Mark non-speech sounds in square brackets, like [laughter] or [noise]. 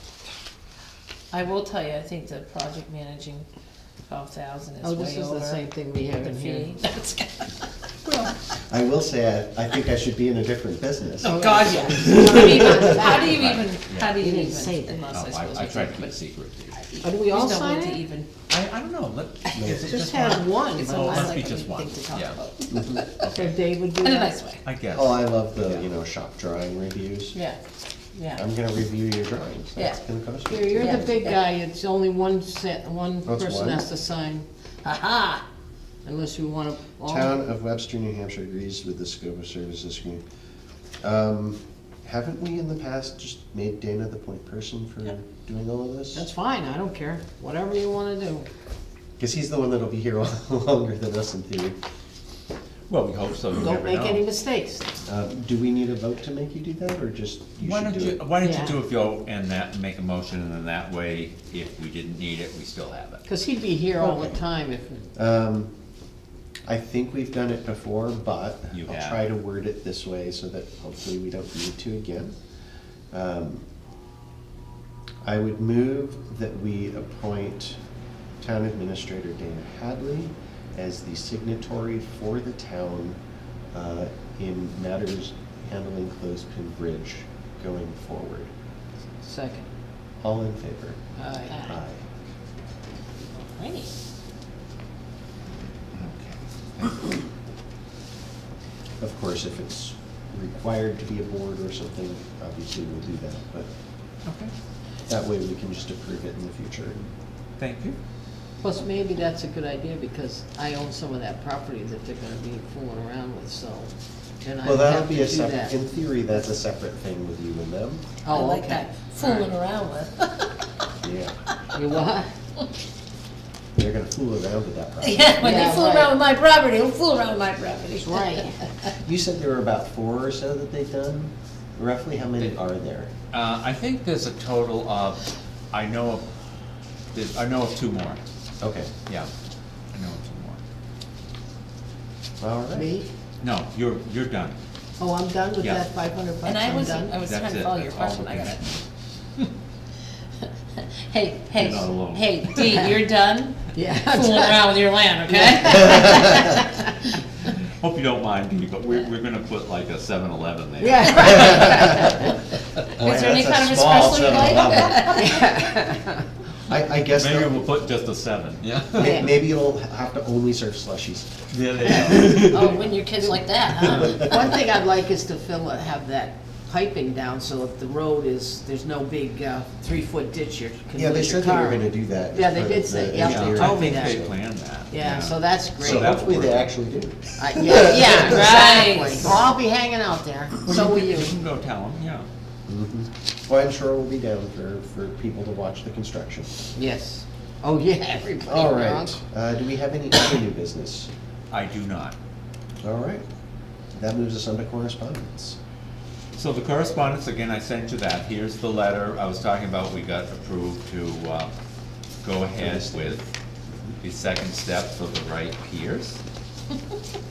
I will tell you, I think the project managing twelve thousand is way Oh, over. this is the same thing we have the in here. fee. [laughs] That's good. I will say, I, I think I should be in a different business. Oh, God, [laughs] yeah. I mean, How do you even, how do You you didn't say that. even, Oh, unless I suppose I, I we tried to can, keep it but secret. dude. Uh, Do we all there's no sign way to it? even, I, I don't know, let, is it Just just have one? one. it's Oh, always must be like a just one. thing to talk Yeah. about, So Dave would do in a that? nice way, I guess. Oh, I love the, you know, shop drawing reviews. yeah, yeah. Um, I'm gonna review your drawings, that's Yeah. gonna cost Here, me. you're the Yeah, big yeah. guy, it's only one set, one That's person Oh, one. has to sign. Ha-ha! Unless you wanna, all, Town of Webster, New Hampshire agrees with the scope of services agreement. Um, haven't we in the past just made Dana the point person for doing all of that's this? fine, I don't care, whatever you wanna do. Cause he's the one that'll be here [laughs] longer than us in theory. Well, we hope so, you never Don't make any know. mistakes. Um, do we need a vote to make you do that, or just you Why should don't do you, it? why don't Yeah. you do a vote and that, make a motion, and then that way, if we didn't need it, we still have it. Cause he'd be here all the time if, Um, I think we've done it before, but You I'll have. try to word it this way so that hopefully we don't need to again. Um, I would move that we appoint Town Administrator Dana Hadley as the signatory for the town uh, in matters handling Clothespin Bridge going forward. second. All in favor? Aye. Aye. Alrighty. Okay. Of course, if it's required to be a board or something, obviously we'll do that, but Okay. that way we can just approve it in the future. Thank you. Plus, maybe that's a good idea, because I own some of that property that they're gonna be fooling around with, so, and I Well, that'll have to be do a separate, in that. theory, that's a separate thing with you and them. I Oh, like okay. that, fooling around with. [laughs] Yeah, You what? [laughs] they're gonna fool around with that project. Yeah, when they Yeah, fool right. around with my property, they'll fool around with my property. That's right. You said there were about four or so that they've done. Roughly, how many are there? Uh, I think there's a total of, I know of, there's, I know of two more, Okay, yeah, I know of two more. all right. Me? No, you're, you're done. Oh, I'm done with Yeah. that five hundred [laughs] bucks, And I I'm was, done. I was That's trying to it. follow your That's all question, we I got can- it. [laughs] Hey, hey, You're not alone. hey, Dee, [laughs] you're done Yeah. I'm fooling done. around with your land, okay? [laughs] Hope you don't mind, Dee, but we're, we're gonna put like a 7-Eleven there. [laughs] Yeah. [laughs] Is there any That's a kind of small espresso you 7-Eleven. [laughs] I, I guess, Maybe they'll- we'll put just a seven, yeah. may- maybe it'll have to only serve slushies. [laughs] There they go. Oh, when your kid's like that, huh? One thing I'd like is to fill, it- have that piping down, so if the road is, there's no big, uh, three-foot ditch, you can Yeah, they lose your said they were car. gonna do that. as Yeah, they part of did say- yeah, the Yeah, they engineering. I told me think that. they planned that. Yeah, so that's great. So that- hopefully they actually do. I- Yeah, [laughs] yeah, Right. exactly. Well, I'll be hanging out there, Well, so will can- you. You can go tell them, yeah. Mm-hmm. Well, I'm sure we'll be down for, for people to watch the construction. Yes. Oh, yeah, everybody. All drunk. right, uh, do we have any other new business? I do not. All right, that moves us on to correspondence. So the correspondence, again, I sent you that, here's the letter I was talking about, we got approved to, uh, go ahead with the second step for the right peers. [laughs]